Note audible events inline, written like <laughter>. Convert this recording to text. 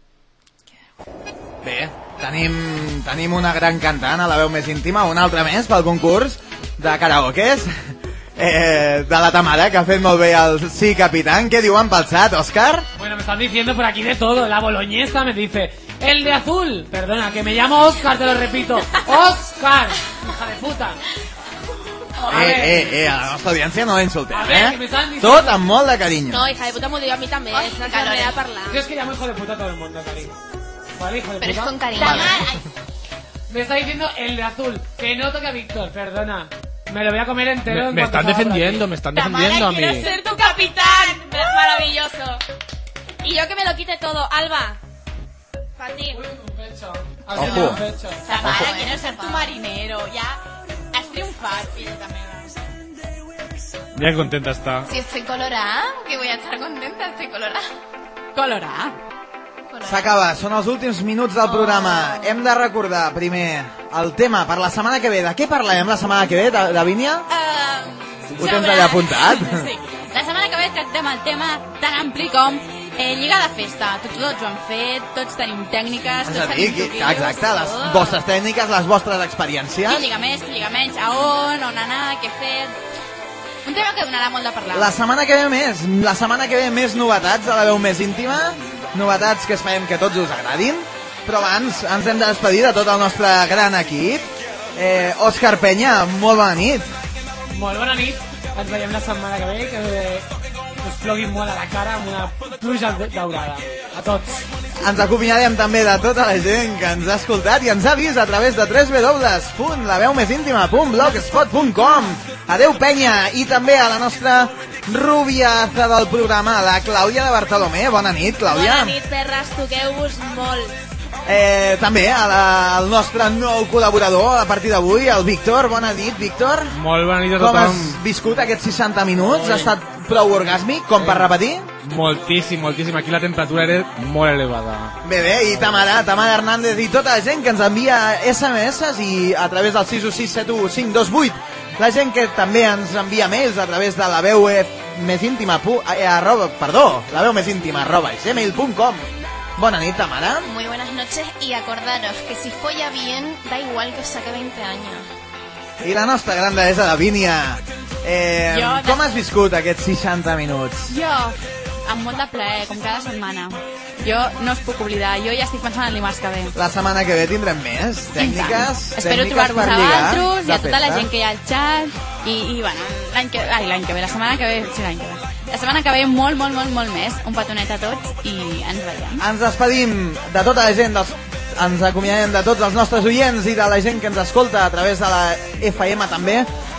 Bé, tenim, tenim una gran cantant a la veu més íntima, una altra més pel concurs de karaokes eh, de la Tamara, que ha fet molt bé el Sí Capitán. Què diuen pel xat, Òscar? Bueno, me están diciendo por aquí de todo. La boloñesa me dice, el de azul. Perdona, que me llamo Oscar, te lo repito. Oscar, hija de puta. A Eh, ver, eh, eh, a la nostra audiència no la A insultem, ver, que me eh? están diciendo... Tot amb molt de carinyo. No, hija de puta, m'ho diu a mi també. Ai, és una Carol. carrera parlar. Yo es que llamo hijo de puta a todo el mundo, cariño. Vale, hijo de Pero es puta. con cariño. Vale. Me está diciendo el de azul. Que no toque a Víctor, perdona. Me lo voy a comer entero. Me, en me cuanto están salga por defendiendo, aquí. me están defendiendo a quiero mí. ser tu capitán. Maravilloso. Y yo que me lo quite todo, Alba. Para ti. Un pecho. Ha sido Ojo. un pecho. Tamara, quiero ser tu marinero. Ya has triunfado, filla també. Ya contenta está. Si estoy colorada, que voy a estar contenta, estoy colorada. Colorà. S'acaba, són els últims minuts del programa. Hem de recordar, primer, el tema per la setmana que ve. De què parlarem la setmana que ve, Da- Davínia? Ho tens allà apuntat? <laughs> Sí. La setmana que ve tractem el tema tan ampli com eh, lligar de festa. Tots, tots ho han fet, tots tenim tècniques, És tots a dir, tenim qui- truquillos. exacte, les tot. vostres tècniques, les vostres Qui experiències. lliga més, qui lliga menys, a on, on anar, què fer... Un tema que donarà molt de parlar. La setmana que ve més, la setmana que ve més novetats a la veu més íntima, novetats que esperem que tots us agradin, però abans ens hem de despedir de tot el nostre gran equip. Eh, Òscar Penya, molt bona nit. Molt bona nit. Ens veiem la setmana que ve, que us ploguin molt a la cara amb una pluja de- daurada. A tots. Ens acompanyarem també de tota la gent que ens ha escoltat i ens ha vist a través de www.laveumésíntima.blogspot.com Adeu, penya! I també a la nostra rubiaza del programa, la Clàudia de Bartolomé. Bona nit, Clàudia. Bona nit, perres, toqueu-vos molt. Eh, també a la, al nostre nou col·laborador a partir d'avui, el Víctor. Bona nit, Víctor. Molt bona nit a Com has tothom. viscut aquests 60 minuts? Ha estat prou orgàsmic, com per repetir? Moltíssim, moltíssim. Aquí la temperatura era molt elevada. Bé, bé, i Tamara, Tamara Hernández i tota la gent que ens envia SMS i a través del 616715228 la gent que també ens envia mails a través de la veu eh, més íntima pu, eh, arroba, perdó, la veu més íntima arroba gmail.com Bona nit, Tamara. Muy buenas noches y acordaros que si folla bien, da igual que os saque 20 años. I la nostra gran deessa, la Vínia. Eh, Jo de- com has viscut aquests 60 minuts? Jo, amb molt de plaer, com cada setmana. Jo no us puc oblidar, jo ja estic pensant en dimarts que ve. La setmana que ve tindrem més tècniques. Espero tècniques trobar-vos per a lligar, vosaltres i de eh? a tota la festa. gent que hi ha al xat i, i bueno, l'any que, ai, l'any que ve, la setmana que ve, sí, l'any que ve. La setmana que ve molt, molt, molt, molt més. Un petonet a tots i ens veiem. Ens despedim de tota la gent, dels, ens acomiadem de tots els nostres oients i de la gent que ens escolta a través de la FM també.